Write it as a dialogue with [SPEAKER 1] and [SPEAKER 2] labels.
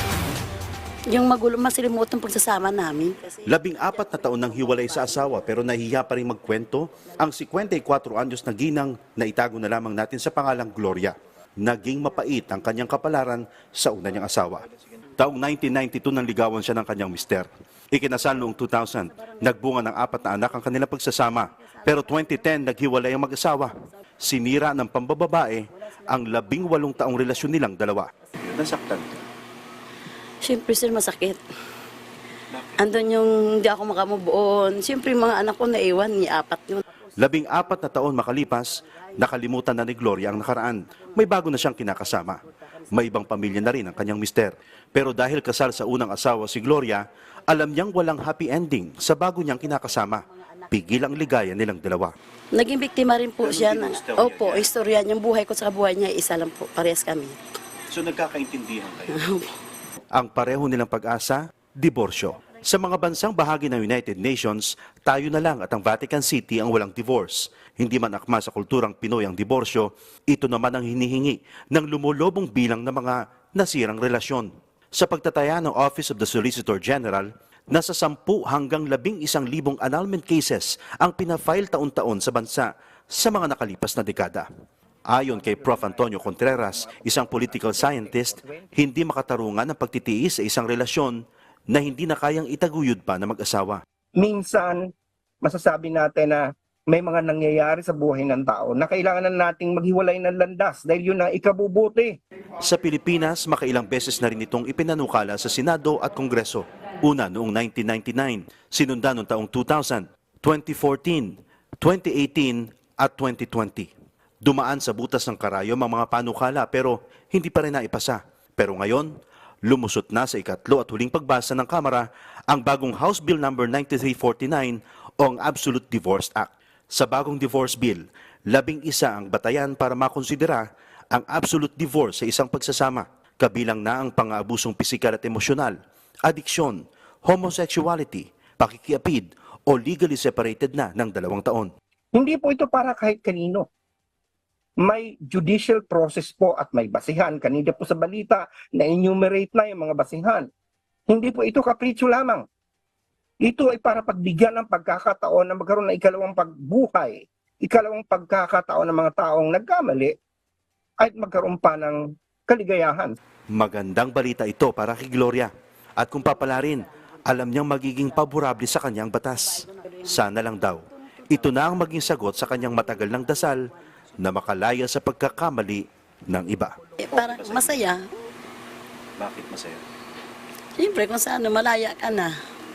[SPEAKER 1] Yung magulo, masilimutan pagsasama namin. Kasi
[SPEAKER 2] Labing apat na taon nang hiwalay sa asawa pero nahihiya pa rin magkwento ang 54 anyos na ginang na itago na lamang natin sa pangalang Gloria. Naging mapait ang kanyang kapalaran sa una niyang asawa. Taong 1992 nang ligawan siya ng kanyang mister. Ikinasal noong 2000, nagbunga ng apat na anak ang kanilang pagsasama. Pero 2010 naghiwalay ang mag-asawa. Sinira ng pambababae ang labing walong taong relasyon nilang dalawa. Nasaktan ka.
[SPEAKER 1] Siyempre sir, masakit. Andun yung hindi ako makamubuon. Siyempre mga anak ko naiwan, ni apat yun.
[SPEAKER 2] Labing apat na taon makalipas, nakalimutan na ni Gloria ang nakaraan. May bago na siyang kinakasama. May ibang pamilya na rin ang kanyang mister. Pero dahil kasal sa unang asawa si Gloria, alam niyang walang happy ending sa bago niyang kinakasama. Pigil ang ligaya nilang dalawa.
[SPEAKER 1] Naging biktima rin po
[SPEAKER 2] Pero
[SPEAKER 1] siya.
[SPEAKER 2] hindi
[SPEAKER 1] Na,
[SPEAKER 2] mo istorya
[SPEAKER 1] opo,
[SPEAKER 2] niya.
[SPEAKER 1] istorya niya. Yung buhay ko sa buhay niya, isa lang po. Parehas kami.
[SPEAKER 2] So nagkakaintindihan kayo? ang pareho nilang pag-asa, diborsyo. Sa mga bansang bahagi ng United Nations, tayo na lang at ang Vatican City ang walang divorce. Hindi man akma sa kulturang Pinoy ang diborsyo, ito naman ang hinihingi ng lumulobong bilang ng mga nasirang relasyon. Sa pagtataya ng Office of the Solicitor General, nasa 10 hanggang 11 libong annulment cases ang pinafile taon-taon sa bansa sa mga nakalipas na dekada. Ayon kay Prof. Antonio Contreras, isang political scientist, hindi makatarungan ang pagtitiis sa isang relasyon na hindi na kayang itaguyod pa na mag-asawa.
[SPEAKER 3] minsan masasabi natin na may mga nangyayari sa buhay ng tao na kailangan na nating maghiwalay ng landas dahil yun ang ikabubuti.
[SPEAKER 2] Sa Pilipinas, makailang beses na rin itong ipinanukala sa Senado at Kongreso. Una noong 1999, sinundan noong taong 2000, 2014, 2018 at 2020. Dumaan sa butas ng karayom ang mga panukala pero hindi pa rin naipasa. Pero ngayon, lumusot na sa ikatlo at huling pagbasa ng Kamara ang bagong House Bill No. 9349 o ang Absolute Divorce Act. Sa bagong divorce bill, labing isa ang batayan para makonsidera ang absolute divorce sa isang pagsasama. Kabilang na ang pang-aabusong pisikal at emosyonal, adiksyon, homosexuality, pakikiapid o legally separated na ng dalawang taon.
[SPEAKER 3] Hindi po ito para kahit kanino. May judicial process po at may basihan. Kanina po sa balita na enumerate na yung mga basihan. Hindi po ito kapritsyo lamang. Ito ay para pagbigyan ng pagkakataon na magkaroon ng ikalawang pagbuhay, ikalawang pagkakataon ng mga taong nagkamali at magkaroon pa ng kaligayahan.
[SPEAKER 2] Magandang balita ito para kay Gloria. At kung papalarin, alam niyang magiging paborable sa kanyang batas. Sana lang daw, ito na ang maging sagot sa kanyang matagal ng dasal na makalaya sa pagkakamali ng iba.
[SPEAKER 1] Eh, para masaya.
[SPEAKER 2] Bakit masaya?
[SPEAKER 1] Siyempre kung saan malaya ka na.